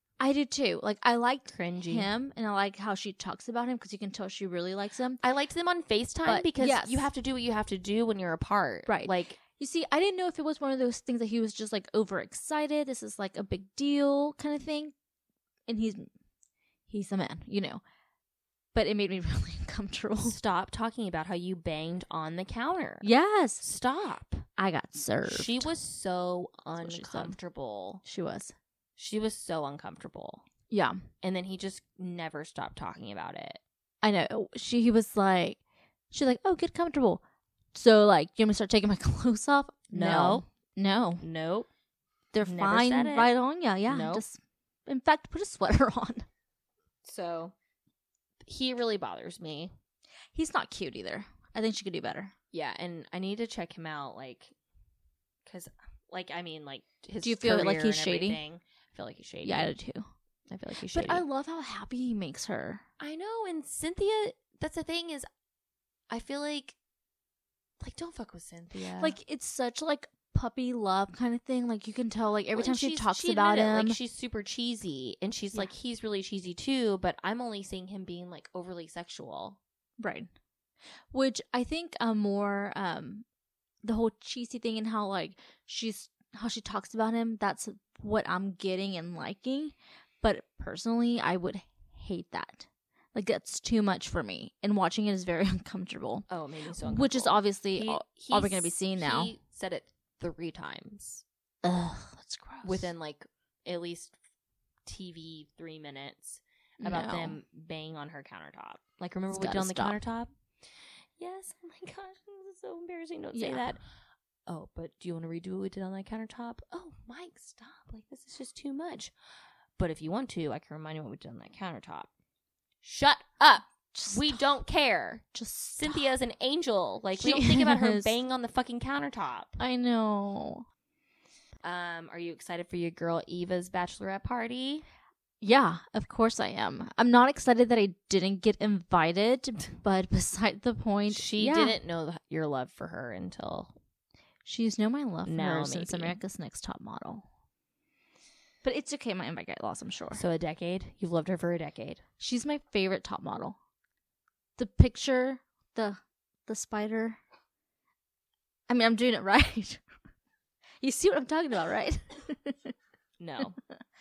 I did too. Like I liked Cringy. him, and I like how she talks about him because you can tell she really likes him. I liked them on FaceTime But- because yes. you have to do what you have to do when you're apart. Right. Like, You see, I didn't know if it was one of those things that he was just like overexcited. This is like a big deal kind of thing, and he's he's a man, you know. But it made me really uncomfortable. stop talking about how you banged on the counter. Yes, Stop. I got served. She was so what she said. uncomfortable. She was. She was so uncomfortable. Yeah, And then he just never stopped talking about it. I know. She he was like, she's like, oh, get comfortable. So like, you want me to start taking my clothes off? No. no, Nope. they're Never fine said it. right on you. Yeah, Nope. just in fact, put a sweater on. So he really bothers me. He's not cute either. I think she could do better. Yeah, and I need to check him out, like, because, like, I mean, like, his. Do you feel like career he's and shady? everything. I feel like he's shady. Yeah, I do too. I feel like he's shady. But I love how happy he makes her. I know, and Cynthia. That's the thing is, I feel like, like, don't fuck with Cynthia. Like it's such like puppy love kind of thing. Like you can tell like every Well, time and she she's- talks she admitted about it, him. like she's super cheesy, and she's Yeah. like, he's really cheesy too. But I'm only seeing him being like overly sexual. Right. Which I think uh, more um the whole cheesy thing and how like she's how she talks about him, that's what I'm getting and liking. But personally, I would hate that. Like that's too much for me. And watching it is very uncomfortable. Oh, maybe so. Which is uncomfortable. obviously He- all, all we're going to be he's- seeing now. He said it three times. Ugh, that's gross. within like at least TV three minutes about No. them banging on her countertop. Like, remember It's what we did gotta on the stop. countertop? Yes. Oh my gosh, this is so embarrassing. Don't say Yeah. that. Oh, but do you want to redo what we did on that countertop? Oh, Mike, stop. Like, this is just too much. But if you want to, I can remind you what we did on that countertop. Shut up. Just We stop. don't care. Just stop. Cynthia's an angel. Like, we She don't think about her is. banging on the fucking countertop. I know. Um, are you excited for your girl Eva's bachelorette party? Yeah, of course I am. I'm not excited that I didn't get invited, but beside the point, She yeah, didn't know th- your love for her until She's known my love for No, her since maybe. America's Next Top Model. But it's okay. My invite got lost. I'm sure. so a decade. You've loved her for a decade. She's my favorite top model. The picture, the the spider. I mean, I'm doing it right. you see what I'm talking about, right? No,